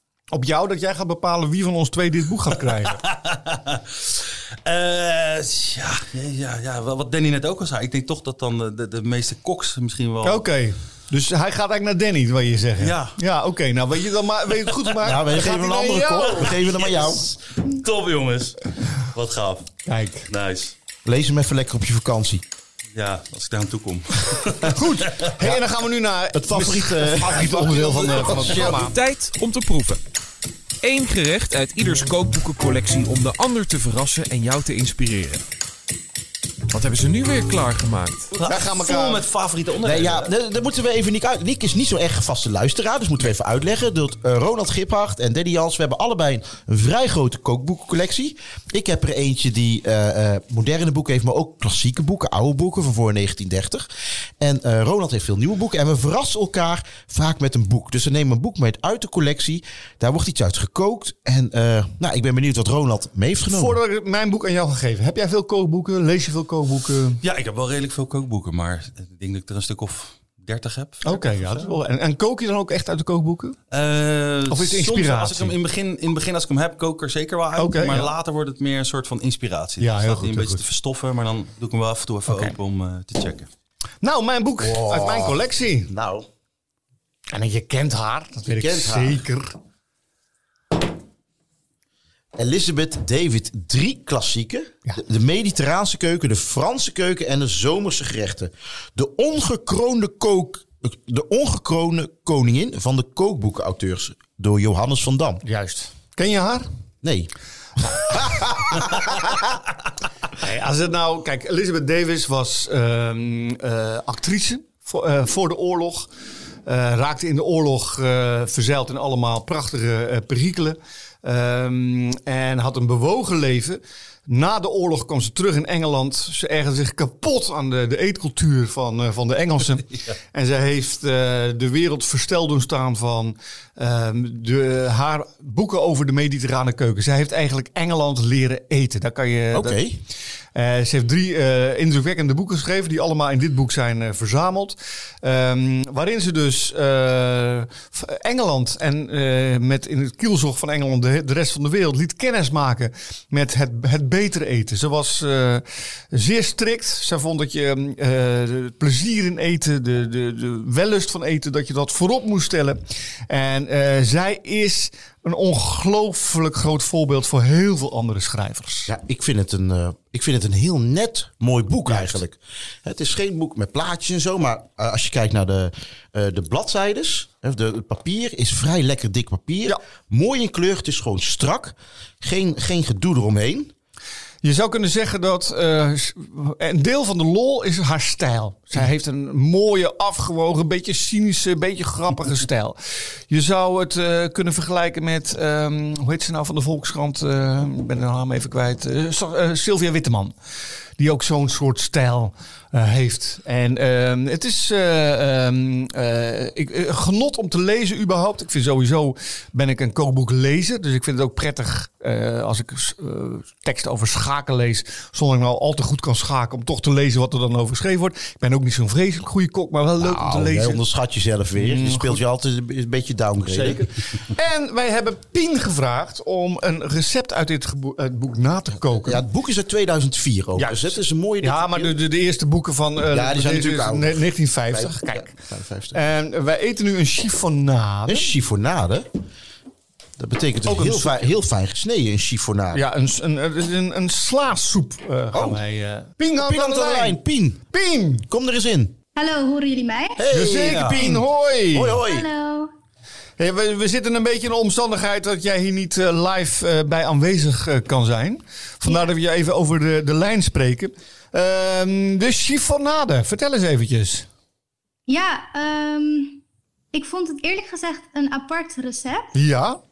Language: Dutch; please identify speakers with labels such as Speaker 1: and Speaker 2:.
Speaker 1: op jou dat jij gaat bepalen wie van ons twee dit boek gaat krijgen.
Speaker 2: Eh, ja, ja, ja, wel wat Danny net ook al zei, ik denk toch dat dan de, de, de meeste koks misschien wel...
Speaker 3: Oh.
Speaker 1: Oké. Dus hij gaat eigenlijk naar Danny, wil je zeggen?
Speaker 2: Ja.
Speaker 1: Ja, oké. Nou, weet je, dan maar, weet je het goed maken?
Speaker 3: Nou, we
Speaker 1: Dan
Speaker 3: geven
Speaker 1: gaat
Speaker 3: een
Speaker 1: hij naar
Speaker 3: andere
Speaker 1: jou.
Speaker 3: kop. We geven hem aan jou.
Speaker 2: Yes. Top jongens, wat gaaf,
Speaker 1: Kijk.
Speaker 2: nice.
Speaker 3: Lees hem even lekker op je vakantie.
Speaker 1: Eh,
Speaker 2: Ja, als ik daar aan toe kom.
Speaker 1: Goed. Hey, En dan gaan we nu naar het
Speaker 3: favoriete-
Speaker 1: favoriete eh, onderdeel
Speaker 3: eh,
Speaker 1: van, de, van het programma.
Speaker 4: Tijd om te proeven. Eén gerecht uit ieders kookboekencollectie om de ander te verrassen en jou te inspireren. Wat hebben ze nu weer klaargemaakt?
Speaker 2: Wij gaan elkaar... Vol met favoriete
Speaker 3: Nee,
Speaker 2: onderwerpen.
Speaker 3: ja, dat dat moeten we even Nick uit. Nick is niet zo erg vaste luisteraar, dus moeten we even uitleggen. Dat eh, Ronald Giphart en Daddy Jans, we hebben allebei een vrij grote kookboekencollectie. Ik heb er eentje die eh, eh, moderne boeken heeft, maar ook klassieke boeken, oude boeken van voor 1930. En eh, Ronald heeft veel nieuwe boeken. En we verrassen elkaar vaak met een boek. Dus we nemen een boek mee uit de collectie. Daar wordt iets uit gekookt. En eh, nou, ik ben benieuwd wat Ronald mee heeft genomen.
Speaker 1: Voordat ik mijn boek aan jou ga geven. Heb jij veel kookboeken? Lees je veel kookboeken?
Speaker 2: Ja, ik heb wel redelijk veel kookboeken, maar ik denk dat ik er een stuk of 30 heb.
Speaker 1: Oké, ja. dat is wel- En, en kook je dan ook echt uit de kookboeken?
Speaker 2: Eh,
Speaker 1: Of is het
Speaker 2: soms
Speaker 1: inspiratie?
Speaker 2: Als ik hem in, begin, in het begin, als ik hem heb, kook ik er zeker wel uit.
Speaker 1: Oké,
Speaker 2: maar
Speaker 1: ja.
Speaker 2: later wordt het meer een soort van inspiratie.
Speaker 1: Ja,
Speaker 2: Dan
Speaker 1: heel
Speaker 2: staat hij een
Speaker 1: goed, heel
Speaker 2: beetje
Speaker 1: goed.
Speaker 2: te verstoffen, maar dan doe ik hem wel af en toe even open om eh, te checken.
Speaker 1: Nou, mijn boek uit mijn collectie.
Speaker 3: Nou,
Speaker 1: En je kent haar, dat weet ik
Speaker 3: kent haar.
Speaker 1: zeker.
Speaker 3: Elizabeth David, drie klassieken. De, de Mediterraanse keuken, de Franse keuken en de zomerse gerechten. De ongekroonde, kook, de ongekroonde koningin van de kookboekenauteurs door Johannes van Dam.
Speaker 1: Juist. Ken je haar?
Speaker 3: Nee,
Speaker 1: Nee, als het nou, kijk, Elizabeth Davis was ehm, eh, actrice voor, eh, voor de oorlog. Eh, raakte in de oorlog eh, verzeild in allemaal prachtige eh perikelen. Ehm, en had een bewogen leven. Na de oorlog kwam ze terug in Engeland. Ze ergerde zich kapot aan de, de eetcultuur van, eh, van de Engelsen. En zij heeft eh, de wereld versteld doen staan van ehm, de, haar boeken over de mediterrane keuken. Zij heeft eigenlijk Engeland leren eten. Daar kan je,
Speaker 3: oké.
Speaker 1: dat- eh, ze heeft drie eh, indrukwekkende boeken geschreven, die allemaal in dit boek zijn eh, verzameld. Ehm, waarin ze dus eh, v- Engeland en eh, met in het kielzog van Engeland de, de rest van de wereld liet kennismaken met het, het beter eten. Ze was eh, zeer strikt. Ze vond dat je ehm, eh, het plezier in eten, de, de, de wellust van eten, dat je dat voorop moest stellen. En eh, zij is een ongelooflijk groot voorbeeld voor heel veel andere schrijvers.
Speaker 3: Ja, ik vind het een, eh, ik vind het een heel net mooi boek eigenlijk. Het is geen boek met plaatjes en zo, maar eh, als je kijkt naar de, eh, de bladzijdes, hè, de, het papier is vrij lekker dik papier.
Speaker 1: Ja.
Speaker 3: Mooi in kleur, het is gewoon strak. Geen, geen gedoe eromheen.
Speaker 1: Je zou kunnen zeggen dat eh, een deel van de lol is haar stijl. Zij heeft een mooie, afgewogen, beetje cynische, beetje grappige stijl. Je zou het eh, kunnen vergelijken met, ehm, hoe heet ze nou van de Volkskrant? Eh, ik ben haar naam even kwijt. Eh, Sa- eh, Sylvia Witteman. Die ook zo'n soort stijl eh, heeft. En ehm, het is eh, ehm, eh, ik, eh, genot om te lezen überhaupt. Ik vind sowieso, ben ik een kookboeklezer. Dus ik vind het ook prettig eh, als ik eh, teksten over schaken lees. Zonder dat ik nou al te goed kan schaken om toch te lezen wat er dan over geschreven wordt. Ik ben ook niet zo'n vreselijk goede kok, maar wel leuk om te
Speaker 3: Nou, jij
Speaker 1: lezen. Mm,
Speaker 3: onderschat jezelf weer. Je speelt je altijd een be- een beetje downgrade.
Speaker 1: Zeker. En wij hebben Pien gevraagd om een recept uit dit gebo- het boek na te koken.
Speaker 3: Ja, het boek is uit 2004 ook.
Speaker 1: Ja.
Speaker 3: Dus het is een mooie...
Speaker 1: Ja, maar de, de, de eerste boeken van eh,
Speaker 3: Ja, die zijn
Speaker 1: dit is
Speaker 3: natuurlijk
Speaker 1: ne-
Speaker 3: ouder.
Speaker 1: 1950. Kijk.
Speaker 3: 55.
Speaker 1: En wij eten nu een chiffonade.
Speaker 3: Een chiffonade. Dat betekent dus
Speaker 1: Ook een
Speaker 3: heel, fijn, heel fijn gesneden, een chiffonade.
Speaker 1: Ja, een, s- een, een, een, een slaassoep eh gaan wij... eh Pien hangt
Speaker 3: Pien
Speaker 1: aan de lijn.
Speaker 3: Pien,
Speaker 1: Pien!
Speaker 3: kom er eens in.
Speaker 5: Hallo, horen jullie mij?
Speaker 3: Hey,
Speaker 1: Jazeker,
Speaker 3: ja.
Speaker 1: Pien. Hoi.
Speaker 3: Hoi, hoi.
Speaker 5: Hallo.
Speaker 1: Hey, we, we zitten een beetje in de omstandigheid dat jij hier niet eh, live eh, bij aanwezig eh, kan zijn. Vandaar dat we je even over de, de lijn spreken. Ehm, de chiffonade, vertel eens eventjes.
Speaker 5: Ja, ehm, ik vond het eerlijk gezegd een apart recept.
Speaker 1: Ja?